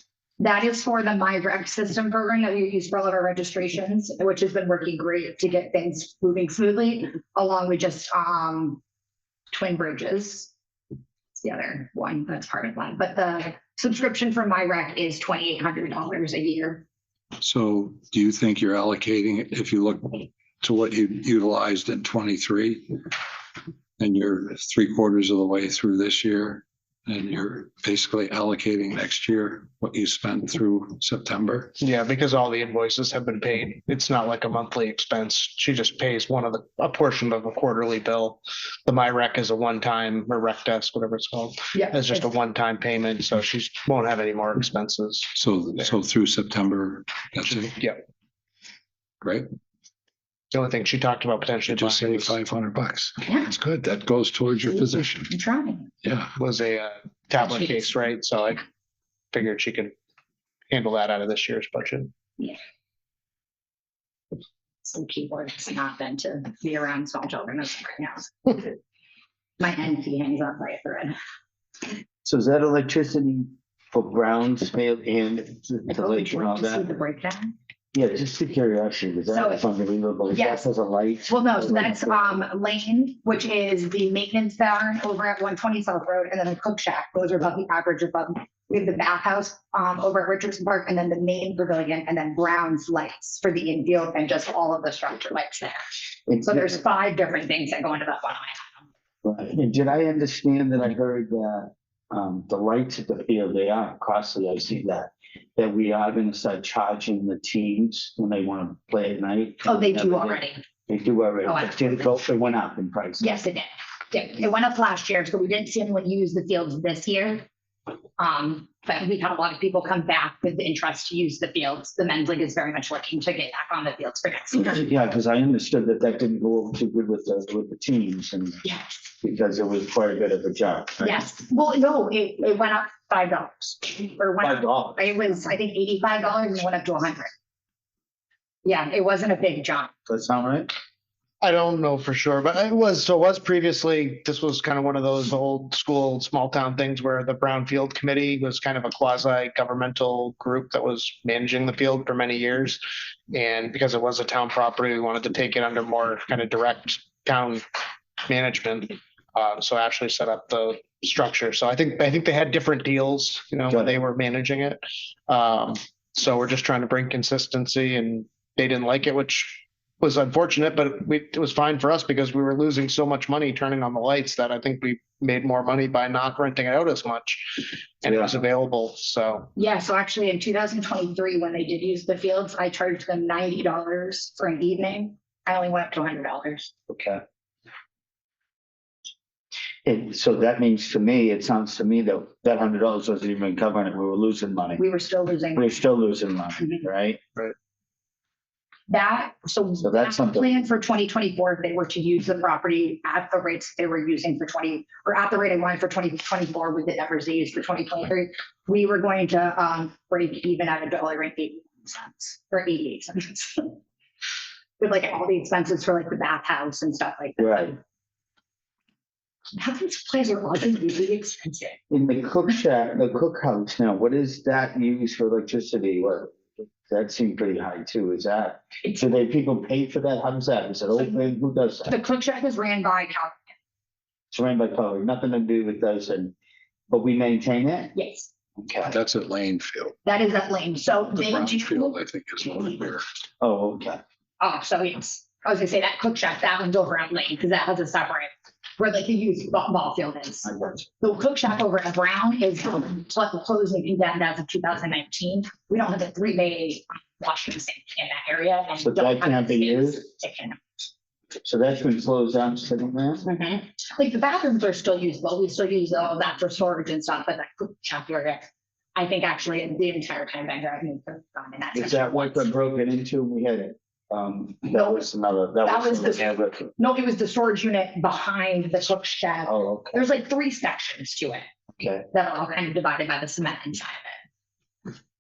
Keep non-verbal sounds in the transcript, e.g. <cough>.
That is for the My Rec system program that we use for all of our registrations, which has been working great to get things moving smoothly, along with just, um, Twin Bridges. It's the other one that's part of that, but the subscription for My Rec is twenty-eight hundred dollars a year. So do you think you're allocating, it if you look to what you utilized in twenty-three? And you're three quarters of the way through this year, and you're basically allocating next year what you spent through September? Yeah, because all the invoices have been paid. It's not like a monthly expense. She just pays one of the, a portion of a quarterly bill. The MyRec is a one-time, or rec desk, whatever it's called. Yeah. It's just a one-time payment, so she won't have any more expenses. So, so through September, that's it, Yep. great, The only thing she talked about potentially just buying saved was- five hundred bucks. Yeah, That's good, that goes towards your position, I'm trying. yeah. was a uh, tablet case, right? So I figured she could handle that out of this year's budget. Some keyboard has not been to be around small children as of right now. My NP hangs on by a thread. So is that electricity for Browns mail and the- It's the really lake and great all to see the that? breakdown. Yeah, just a curiosity, because So- that's unbelievable. Is That Yes. says a light. Well, no, so that's um Lane, which is the maintenance barn over at one twenty South Road, and then the cook shack, those are above the average above. We have the bathhouse um over at Richardson Park, and then the main pavilion, and then Brown's lights for the infield and just all of the structure lights there. And So did- there's five different things that go into that one. right. And did I understand that I heard that, um, the lights at the field, they are costly, I see that. That we are gonna start charging the teams when they wanna play at night. Oh, they do already. They do already, Oh, I- but did it go, it went up in price. Yes, it did. Yeah, It went up last year, so we didn't see anyone use the fields this year. Um, but we had a lot of people come back with the interest to use the fields. The men's league is very much looking to get back on the fields for next year. Yeah, because I understood that that didn't go over too good with the, with the teams and Yes, because it was quite a bit of a job. right? yes. Well, no, it, it went up five dollars or went Five up, dollars. it was, I think, eighty-five dollars and it went up to a hundred. Yeah, it wasn't a big jump. Does that sound right? I don't know for sure, but it was, so it was previously, this was kind of one of those old school, small town things where the Brownfield Committee was kind of a quasi governmental group that was managing the field for many years. And because it was a town property, we wanted to take it under more kind of direct town management. Uh, so Ashley set up the structure. So I think, I think they had different deals, you know, when they were managing it. Um, so we're just trying to bring consistency and they didn't like it, which was unfortunate, but we, it was fine for us because we were losing so much money turning on the lights that I think we made more money by not renting it out as much. And it was available, so Yeah, so actually in two thousand twenty-three, when they did use the fields, I charged them ninety dollars for an evening. I only went up to hundred dollars. Okay. And so that means to me, it sounds to me that that hundred dollars wasn't even covering it. We were losing money. We Mm-hmm. were still losing. We're still losing money, right? That, so. So that's that something- Plan for twenty twenty-four, if they were to use the property at the rates they were using for twenty, or at the rate I wanted for twenty twenty-four with the numbers they used for twenty twenty-three, we were going to, um, break even at a dollar and eighty cents, or eighty-eight cents. <laughs> With like all the expenses for like the bathhouse and stuff like that. Right. How these places are always really expensive. In the cook shack, the cookhouse now, what is that used for electricity? What? That seemed pretty high too. Is that, It's- Mm-hmm. do they people pay for that? How's that? Is it open? Who does that? The cook shack is ran by, Cal- It's run by Power, nothing to do with us and, but we maintain it? yes, Okay. That's at Lane Field, that is that lane, so the they Brown do. Field, I think is one of your, Oh, okay. Oh, so yes, I was gonna say that cook shack, that one's over at Lane, because that has a separate, where like the youth ball ball field is. I got you. The cook shack over at Brown is um, cl- closed and condemned as of two thousand nineteen. We don't have a three bay washing sink in that area. and So don't that have can't the be space used? to can- So that's been closed down, sitting there? Mhm. Like the bathrooms are still usable, we still use all that for storage and stuff, but that cook shack area, I think actually the entire time I've been there, I've gone in that. Is section that what once. got broken into? We had it. Um, that was another, that was. That was the- another- No, it was the storage unit behind the cook shack. Oh, okay, There's like three sections to it okay, that are all kind of divided by the cement inside of